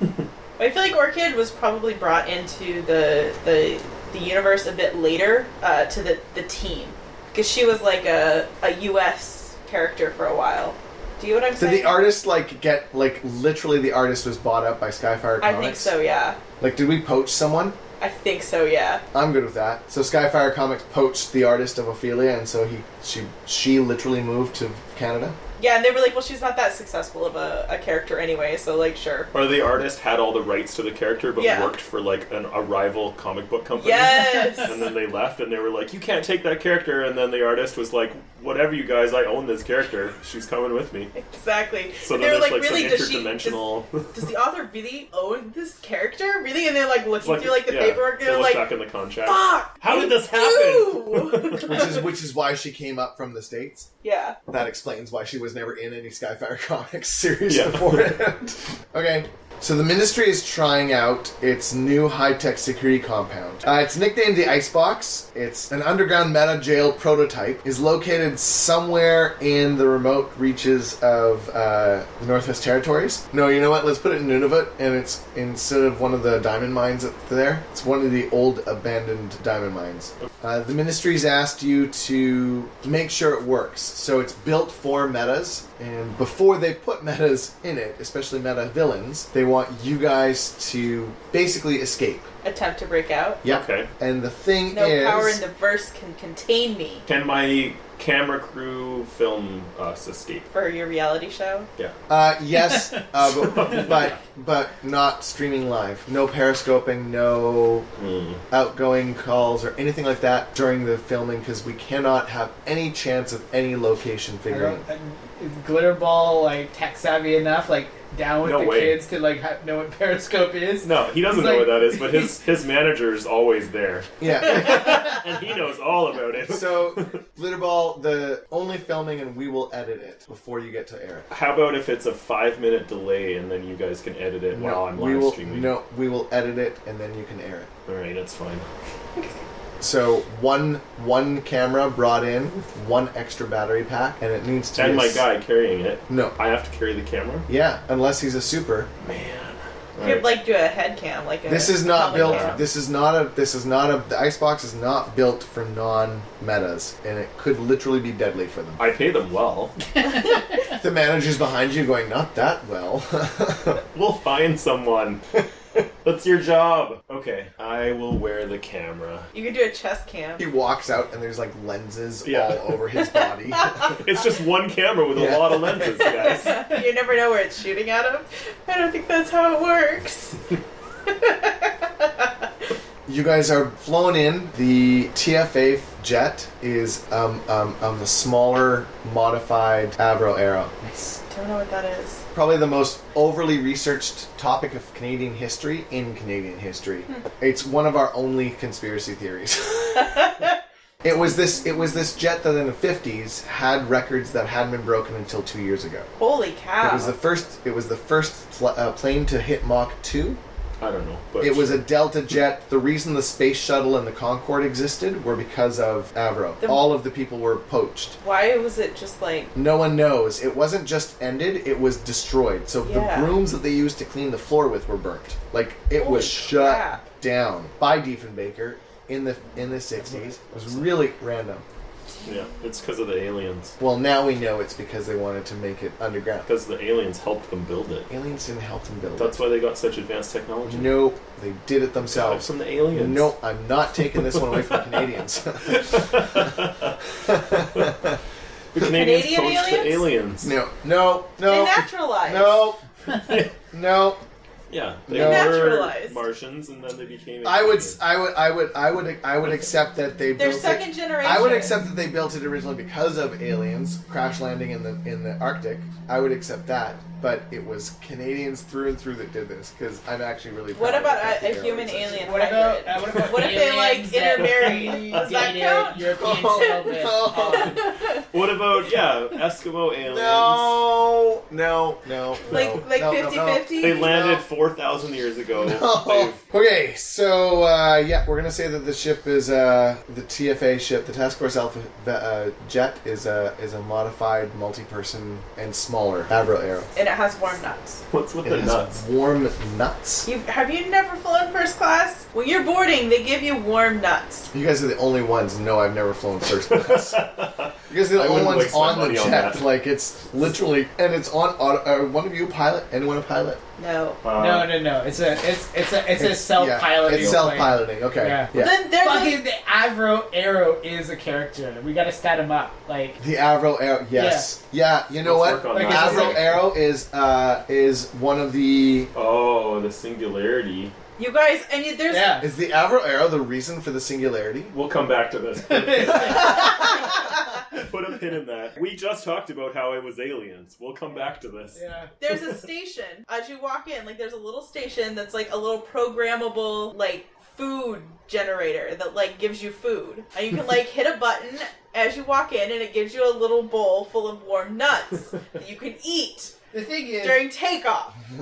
I feel like Orchid was probably brought into the the, the universe a bit later uh, to the the team because she was like a, a U.S. character for a while. Do you know what I'm Did saying? the artist like get like literally the artist was bought up by Skyfire Comics? I think so. Yeah, Like, did we poach someone? I think so. Yeah. I'm good with that. So Skyfire Comics poached the artist of Ophelia, and so he she she literally moved to Canada. Yeah, and they were like, well, she's not that successful of a, a character anyway, so like, sure. Or the artist had all the rights to the character, but Yeah. worked for like an, a rival comic book company. Yes! And then they left, and they were like, "You can't take that character." And then the artist was like, "Whatever, you guys, I own this character. She's coming with me." exactly. So And then they were there's like, like, really, does she. some interdimensional. Does, does the author really own this character? Really? And they're like looking through like the yeah, paperwork, they they're look like, back in the contract. fuck! How did this they happen? do!" Which is which is why she came up from the states. yeah. That explains why she was never in any Skyfire Comics series Yeah. beforehand. okay. So the Ministry is trying out its new high-tech security compound. Uh, it's nicknamed the Icebox. It's an underground meta jail prototype. is located somewhere in the remote reaches of uh, the Northwest Territories. No, you know what? Let's put it in Nunavut, and it's instead of one of the diamond mines up there, it's one of the old abandoned diamond mines. Uh, the ministry's asked you to make sure it works. So it's built for metas, and before they put metas in it, especially meta villains, they want you guys to basically escape. Attempt to break out. Yep. Okay. And the thing No is, power in the verse can contain me Can my camera crew film us escape? for your reality show. Yeah. uh, yes, uh, but, but but not streaming live. No periscoping. No Hmm. outgoing calls or anything like that during the filming because we cannot have any chance of any location I figuring. don't, uh, is Glitterball like tech savvy enough like down with No the way. kids to like ha- know what Periscope is No, he doesn't He's know what like- that is, but his his manager is always there, Yeah. and he knows all about it. So, Glitterball, the only filming, and we will edit it before you get to air. it. How about if it's a five minute delay and then you guys can edit it while I'm we live will, streaming? No, we will edit it and then you can air it. Alright, that's fine. So one one camera brought in, one extra battery pack, and it needs to. And be a my s- guy carrying it. No. I have to carry the camera? Yeah, unless he's a super. Man. You could like do a head cam, like a, This is not helmet built. cam. This is not a. This is not a. The icebox is not built for non metas, and it could literally be deadly for them. I pay them well. The manager's behind you, going, "Not that well." We'll find someone. That's your job. Okay. I will wear the camera. You could do a chest cam. he walks out, and there's like lenses Yeah. all over his body. It's just one camera with Yeah. a lot of lenses, guys. you never know where it's shooting out of. I don't think that's how it works. You guys are flown in. The TFA jet is um, um, um, the smaller, modified Avro Arrow. Nice. Don't know what that is. Probably the most overly researched topic of Canadian history in Canadian history. It's one of our only conspiracy theories. it was this. It was this jet that in the fifties had records that hadn't been broken until two years ago. Holy cow! It was the first. It was the first fl- uh, plane to hit Mach two. I don't know. But It was a Delta jet. The reason the space shuttle and the Concorde existed were because of Avro. The- All of the people were poached. Why was it just like No one knows. It wasn't just ended, it was destroyed. So Yeah. the brooms that they used to clean the floor with were burnt. Like it Holy was shut crap. down by Diefenbaker in the in the 60s. It was really random. yeah, it's because of the aliens. Well, now we know it's because they wanted to make it underground. Because the aliens helped them build it. Aliens didn't help them build That's why they got such advanced technology. it. Nope, they did it Got it themselves. from the aliens. Nope, I'm not taking this one away from the Canadians. The Canadians Canadian poached the aliens. No, no, they no, naturalized? no, no. Yeah, they No. Naturalized. were Martians, and then they became. I would, aliens. I would, I would, I would, I would accept that they. They're built second it. generation. I would accept that they built it originally because of aliens crash landing in the in the Arctic. I would accept that, but it was Canadians through and through that did this because I'm actually really. What proud of the about fact a, that a they're human aliens. alien? What hybrid? about, uh, what about What if they, like, aliens that intermarried? Does that predated count? European Oh, settlement? no. What about yeah, Eskimo aliens? No, no, no, no, like like no, no, no. 50 50? They landed No. four thousand years ago. Oh. They've- Okay, so uh, yeah, we're gonna say that the ship is uh, the TFA ship, the Task Force Alpha the, uh, jet is a is a modified multi-person and smaller Avro Aero. And it has warm nuts. What's with It the has nuts? warm nuts. You have you never flown first class? When you're boarding, they give you warm nuts. You guys are the only ones. No, I've never flown first class. You guys are the I only wouldn't ones waste my on the money on jet. that. like it's literally, and it's on. auto- Are one of you a pilot? Anyone a pilot? No. Uh, no, no, no. It's a it's it's a it's, a yeah, self-piloting. It's self-piloting. Okay. Yeah. yeah. Then there's Fucking a, the Avro Arrow is a character. We gotta stat him up. Like The Avro Arrow, yes, yeah. You know Let's what? work on Like, that. it's Avro Arrow is uh, is one of the Oh, the singularity. you guys and you, there's yeah. is the Avro Arrow the reason for the singularity? We'll come back to this. yeah, Put a pin in that. We just talked about how it was aliens. We'll come back to this. there's a station as you walk in like there's a little station that's like a little programmable like food generator that like gives you food and you can like hit a button as you walk in and it gives you a little bowl full of warm nuts that you can eat The thing is, during takeoff